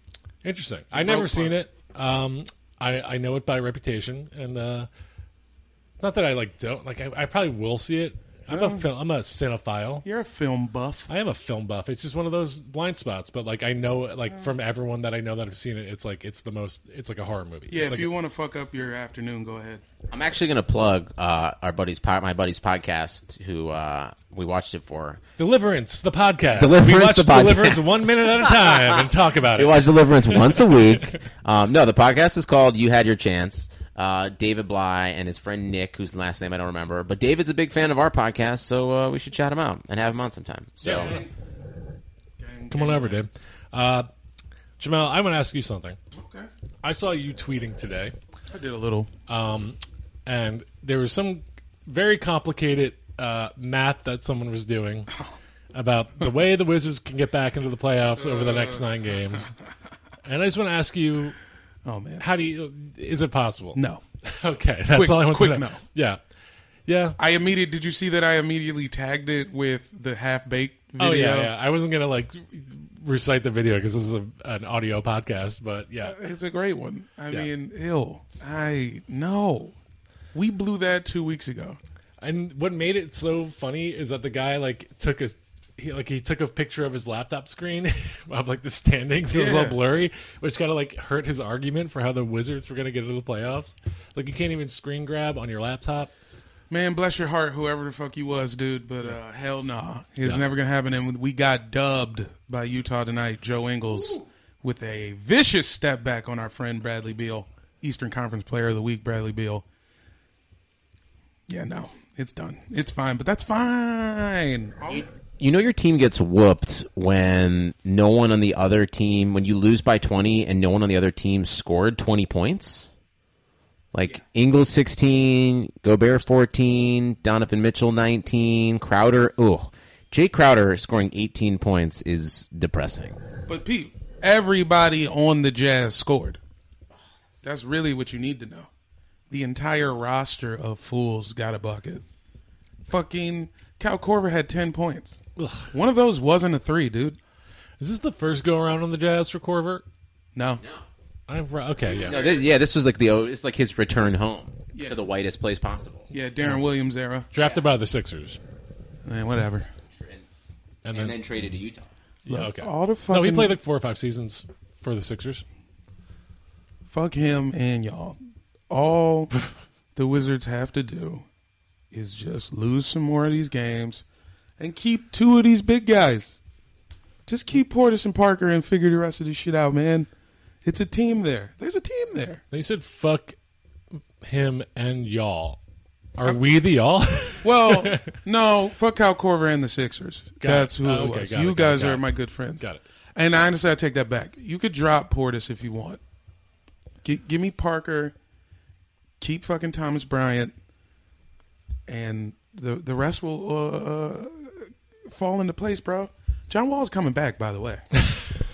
Interesting. I never Rope seen Fun. it. Um, I I know it by reputation, and uh, not that I like don't like. I, I probably will see it. I'm a film, I'm a cinephile. You're a film buff. I am a film buff. It's just one of those blind spots. But like I know, like from everyone that I know that have seen it, it's like it's the most. It's like a horror movie. Yeah, It's if like you want to fuck up your afternoon, go ahead. I'm actually going to plug uh, our buddies, pod, my buddies podcast, who uh, we watched it for. Deliverance, the podcast. Deliverance, we watch the podcast. Deliverance one minute at a time and talk about We it. watch Deliverance once a week. Um, no, the podcast is called "You Had Your Chance." Uh, David Bly and his friend Nick, whose last name I don't remember, but David's a big fan of our podcast, so uh, we should shout him out and have him on sometime. So Come on over, dude. Uh, Jamel, I want to ask you something. Okay. I saw you tweeting today. I did a little. um, and there was some very complicated uh, math that someone was doing about the way the Wizards can get back into the playoffs over the next nine games. And I just want to ask you, Oh, man. how do you? Is it possible? No. Okay, that's Quick- all I want quick to know. no. Yeah, yeah. I immediate. Did you see that I immediately tagged it with the half baked video? Oh yeah, yeah. I wasn't gonna like recite the video because this is a, an audio podcast, but yeah. It's a great one. I mean, ill. I know. We blew that two weeks ago. And what made it so funny is that the guy like took his he, like he took a picture of his laptop screen of like the standings. It was all Yeah. blurry, which kind of like hurt his argument for how the Wizards were going to get into the playoffs. Like you can't even screen grab on your laptop. Man, bless your heart, whoever the fuck you was, dude. But uh, hell nah. It's never going to happen. And we got dubbed by Utah tonight, Joe Ingles, with a vicious step back on our friend Bradley Beal, Eastern Conference Player of the Week, Bradley Beal. Yeah, no. It's done. It's fine, but that's fine. you know your team gets whooped when no one on the other team when you lose by 20 and no one on the other team scored 20 points like Ingles 16, Gobert 14, Donovan Mitchell 19, Crowder. Ooh, Jay Crowder scoring 18 points is depressing. But Pete, everybody on the Jazz scored. That's really what you need to know. The entire roster of fools got a bucket. Fucking Cal Corver had ten points. One of those wasn't a three, dude. Is this the first go around on the Jazz for Corver? No. I'm ri- okay. Yeah, No, thi- yeah, this was like the oh, it's like his return home Yeah. to the whitest place possible. Yeah, Darren Williams era. drafted by the Sixers, Man, whatever. and then, And then traded to Utah. yeah, okay. all the no, he fucking- played like four or five seasons for the Sixers. Fuck him and y'all. All the Wizards have to do is just lose some more of these games and keep two of these big guys. Just keep Portis and Parker and figure the rest of this shit out, man. It's a team there. There's a team there. They said fuck him and y'all. Are we the y'all? Well, no, fuck Cal Corver and the Sixers. Got That's it. who Oh, it okay, was. got it, you got it, guys got are it. my good friends. Got it. And I honestly, I take that back. You could drop Portis if you want. G- give me Parker. Keep fucking Thomas Bryant, and the the rest will uh, fall into place, bro. John Wall's coming back, by the way.